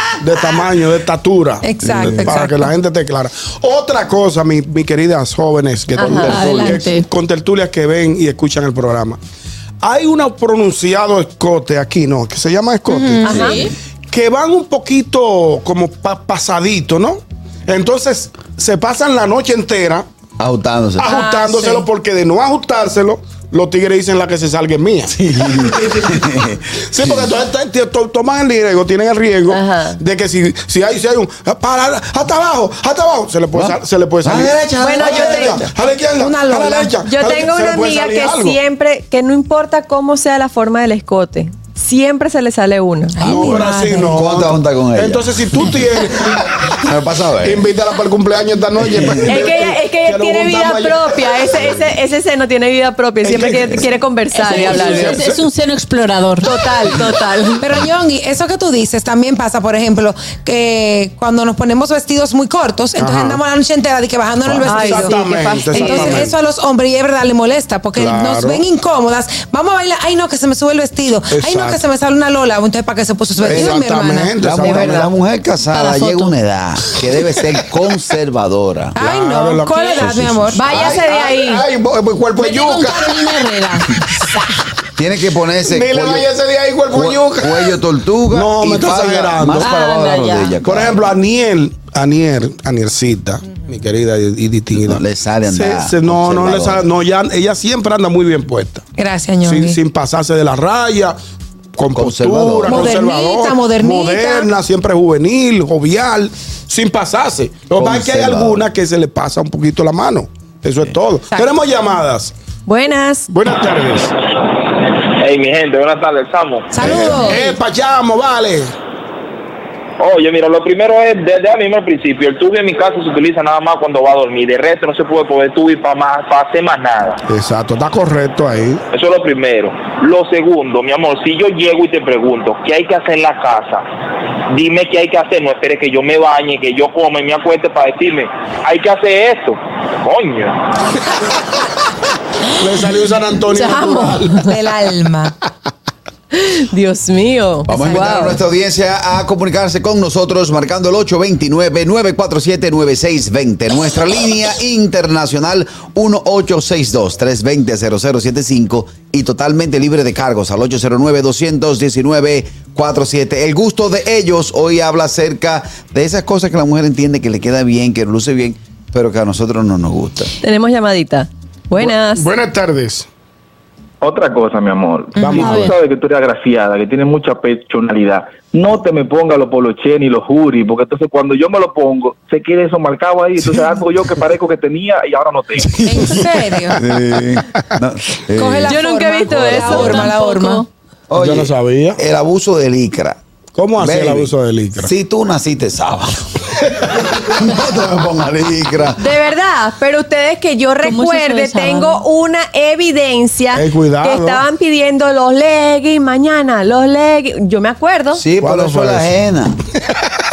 De tamaño, de estatura. Exacto, Para exacto. que la gente esté clara. Otra cosa, mi- mis queridas jóvenes que, Ajá, con tertulias, adelante. que- con tertulias que ven y escuchan el programa. Hay un pronunciado escote aquí, ¿no? Que se llama escote. Ajá. que van un poquito como pa- pasadito, ¿no? Entonces se pasan la noche entera Ajustándose. Ah, Ah, ajustándoselo porque de no ajustárselo, los tigres dicen la que se salga es mía. Sí, porque entonces t- t- to- toman el riesgo, tienen el riesgo Ajá. de que si, si, hay, si hay un ah, para, hasta abajo, hasta abajo, se le puede, Ah. sal- se le puede A la salir. derecha, a la A la derecha. derecha, a la izquierda, Una a la lola. derecha, a Yo tengo la derecha, se le una puede amiga salir que algo. siempre, que no importa cómo sea la forma del escote, siempre se le sale una. No, mi pero así madre. no. ¿Cómo te vas a juntar con ella? Entonces, si tú tienes. Me pasa a ver. Invítala para el cumpleaños esta noche. Es que ella, es que ella lo tiene vida juntamos allá. propia, ese, ese, ese seno tiene vida propia, Es siempre que- quiere, quiere conversar y Es, hablar. un- es un seno explorador. Total, total. Pero Yongi, eso que tú dices también pasa, por ejemplo, que cuando nos ponemos vestidos muy cortos, entonces Ajá. andamos la noche entera de que bajándonos el Ay, vestido. sí, qué Exactamente, fastidio. Entonces exactamente. eso a los hombres y es verdad le molesta porque Claro. nos ven incómodas. Vamos a bailar, ay no que se me sube el vestido, ay no Exacto. que se me sale una lola, entonces para qué se puso su vestido mi hermana. Exactamente, La mujer, exactamente. la mujer casada Para la llega foto. una edad que debe ser conservadora. Ay Claro, la- no, ¿cuál Sí, edad sí, mi sí, amor? Váyase Ay, de ay, ahí. Ay, bo- bo- cuerpo de Vete con yuca. Carolina Herrera. Tiene que ponerse Dile, váyase de ahí, cuerpo de yuca. cuello tortuga No, y me está falda exagerando. más para abajo de la Anda ya. rodilla. Por claro. ejemplo, Aniel, Aniel, Anielcita, mi querida y, y distinguida. No le sale Se- andar se- no, no le observadora. sale. No, ya, ella siempre anda muy bien puesta. Gracias, Sin, Ñongui. sin pasarse de la raya, con Conservadora. postura, Modernita, conservadora, modernita. moderna, siempre juvenil, jovial, sin pasarse. Lo que pasa es que hay Conservadora. algunas que se le pasa un poquito la mano. Eso es todo. Tenemos llamadas. Buenas. Buenas tardes. Hey, mi gente, buenas tardes, Samo. Saludos. Eh, pachamo, vale. Oye, mira, lo primero es, desde a mismo al principio, el tubo en mi casa se utiliza nada más cuando va a dormir. De resto no se puede poner tubo para más, para hacer más nada. Exacto, está correcto ahí. Eso es lo primero. Lo segundo, mi amor, si yo llego y te pregunto, ¿qué hay que hacer en la casa? Dime qué hay que hacer, no esperes que yo me bañe, que yo coma y me acueste para decirme, hay que hacer esto. Coño. Le salió un San Antonio. natural. Del alma. Dios mío. Vamos a invitar a Wow. nuestra audiencia a comunicarse con nosotros marcando el 829-947-9620. Nuestra línea internacional 1862-320-0075 y totalmente libre de cargos al 809-219-47. El gusto de ellos hoy habla acerca de esas cosas que la mujer entiende que le queda bien, que luce bien, pero que a nosotros no nos gusta. Tenemos llamadita. Buenas. Buenas tardes. Otra cosa, mi amor. Vamos si a tú ver. sabes que tú eres agraciada, que tienes mucha personalidad, no te me pongas los poloché ni los juris, porque entonces cuando yo me lo pongo, se queda eso marcado ahí. Entonces algo yo que parezco que tenía y ahora no tengo. ¿En serio? No, eh, Coge la Yo nunca he visto forma, la eso. horma, la Tampoco. horma. oye, Yo no sabía. El abuso de licra. ¿Cómo hace el Baby, abuso de licra? Si tú naciste sábado. no te me pongas licra. De verdad, pero ustedes que yo es eso de recuerde, sábado? tengo una evidencia Ey, cuidado. que estaban pidiendo los leggings mañana, los leggings. Yo me acuerdo. Sí, ¿Cuándo pero eso fue es la eso? ajena.